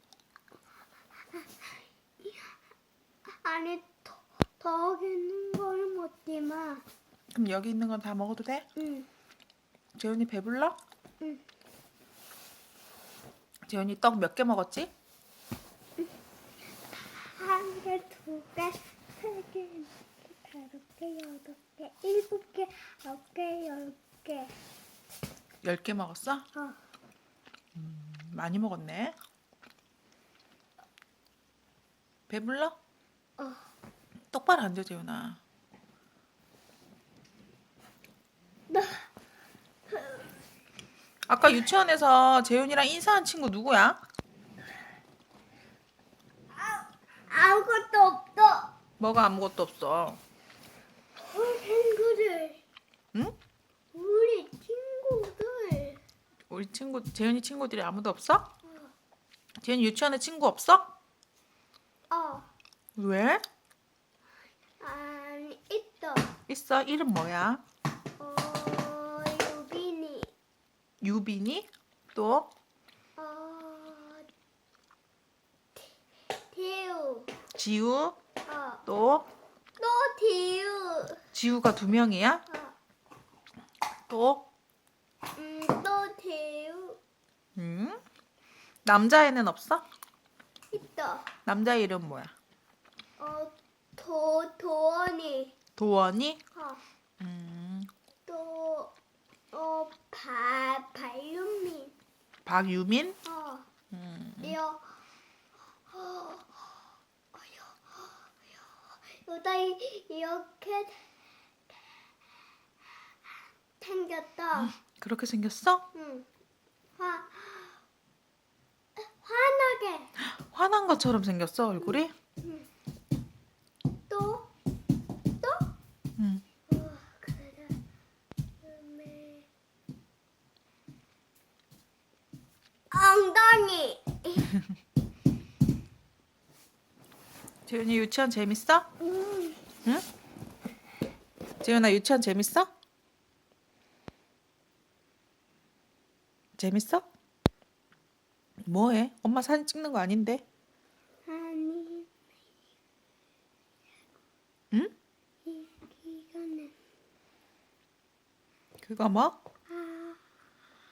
안에 더, 더 있는 거는 먹지마. 그럼 여기 있는 건 다 먹어도 돼? 응. 재훈이 배불러? 응. 재훈이 떡 몇 개 먹었지? 한 개, 두 개, 세 개, 네 개, 다섯 개, 여덟 개, 일곱 개, 아홉 개, 열 개. 열 개 먹었어? 어. 많이 먹었네. 배불러? 어. 똑바로 앉아 재훈아. 나 아까 유치원에서 재훈이랑 인사한 친구 누구야? 아무것도 없어. 뭐가 아무것도 없어. 우리 친구들. 응? 우리 친구들. 우리 친구 재훈이 친구들이 아무도 없어? 재훈이 유치원에 친구 없어? 어. 왜? 아니 있어. 있어. 이름 뭐야? 어 유빈이. 유빈이? 또 어 디우. 지우? 어. 또 또 디우. 지우가 두 명이야? 어. 또 음, 또 디우. 음? 남자애는 없어? 있어. 남자 이름 뭐야? 어, 도, 도원이. 도원이? 어, 음, 또, 어, 바, 발윤민. 박유민? 어, 음, 여, 어, 어, 여, 여, 여다 이- 이렇게 생겼다. 그렇게 생겼어? 응. 화, 환하게. 화난 것처럼 생겼어 얼굴이? 또, 또, 음. 어, 그다음에 엉덩이. 재훈이 유치원 재밌어? 음, 응? 재훈아 유치원 재밌어? 재밌어? 뭐해? 엄마 사진 찍는 거 아닌데? 아니 응? 이 이거는 그거 뭐? 아